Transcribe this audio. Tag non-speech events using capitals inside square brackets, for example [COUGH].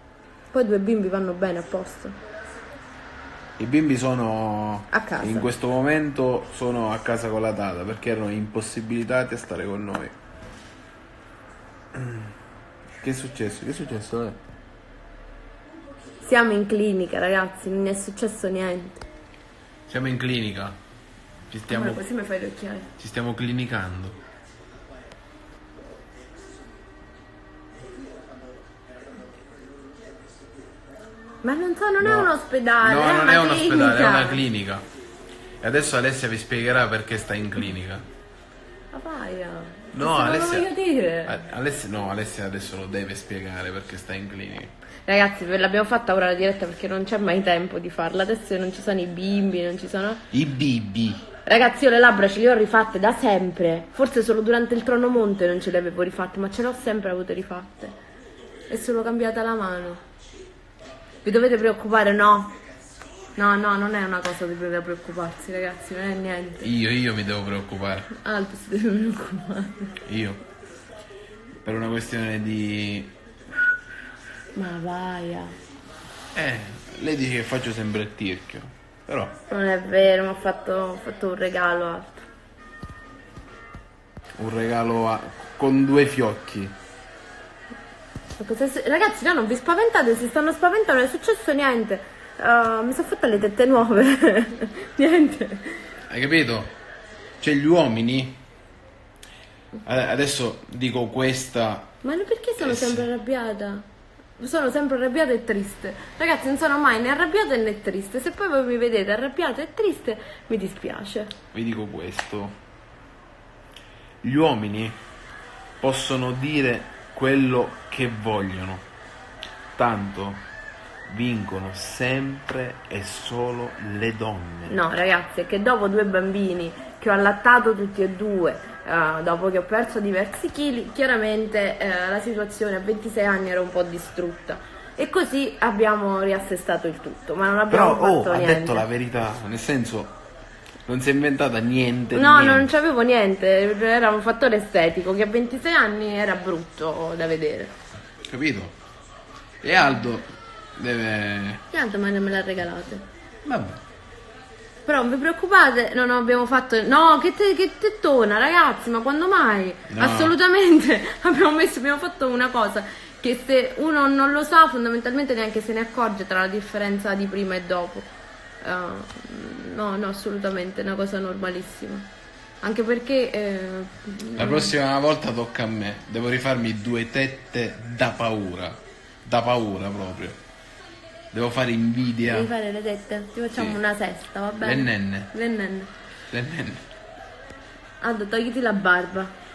Poi due bimbi vanno bene a posto. I bimbi sono A casa. in questo momento sono a casa con la tata perché erano impossibilitati a stare con noi. Che è successo? Che è successo? Eh? Siamo in clinica, ragazzi, non è successo niente. Siamo in clinica. Ci stiamo, Amore, così mi fai le occhiali. ci stiamo clinicando. Ma non so, non è No. un ospedale. No, è non una è un ospedale, è una clinica. E adesso Alessia vi spiegherà perché sta in clinica. Papaya. No, Alessia. Lo voglio dire. Alessia, no, Alessia adesso lo deve spiegare perché sta in clinica. Ragazzi, ve l'abbiamo fatta ora la diretta perché non c'è mai tempo di farla. Adesso non ci sono i bimbi, non ci sono. I bibi. Ragazzi, io le labbra ce le ho rifatte da sempre. Forse solo durante il trono monte non ce le avevo rifatte, ma ce le ho sempre avute rifatte. È solo cambiata la mano. Vi dovete preoccupare? No. No, no, non è una cosa di cui da preoccuparsi, ragazzi, non è niente. Io, io mi devo preoccupare. Altro si deve preoccupare. Io. Per una questione di... Ma vai. Eh, lei dice che faccio sempre il tirchio. Però, Non è vero, mi ha fatto, ho fatto un regalo altro. un regalo a- con due fiocchi. Ragazzi, no, non vi spaventate, si stanno spaventando, non è successo niente. Uh, mi sono fatta le tette nuove. [LAUGHS] niente. Hai capito? Cioè gli uomini... Adesso dico questa... Ma perché sono Eh, sì. sempre arrabbiata? Sono sempre arrabbiata e triste. Ragazzi, non sono mai né arrabbiata né triste. Se poi voi mi vedete arrabbiata e triste, mi dispiace. Vi dico questo. Gli uomini possono dire quello che vogliono. Tanto vincono sempre e solo le donne. No, ragazzi, è che dopo due bambini che ho allattato tutti e due, eh, dopo che ho perso diversi chili, chiaramente eh, la situazione a 26 anni era un po' distrutta. E così abbiamo riassestato il tutto, ma non Però abbiamo oh, fatto ha niente. detto la verità, nel senso non si è inventata niente. di No, niente. non c'avevo niente, era un fattore estetico che a 26 anni era brutto da vedere. Capito? E Aldo deve... Niente, ma non me l'ha regalate. Vabbè. Però non vi preoccupate, non abbiamo fatto. No, che, te- che tettona, ragazzi, ma quando mai? No. Assolutamente. [LAUGHS] Abbiamo messo, abbiamo fatto una cosa che se uno non lo sa, fondamentalmente neanche se ne accorge tra la differenza di prima e dopo. Eh, no, no, assolutamente, è una cosa normalissima. Anche perché eh, La prossima volta tocca a me. Devo rifarmi due tette da paura. Da paura proprio. Devo fare invidia. devi fare le tette, ti facciamo Sì. una sesta, va bene? Le nenne. Le nenne. Le nenne. Aldo, togliti la barba.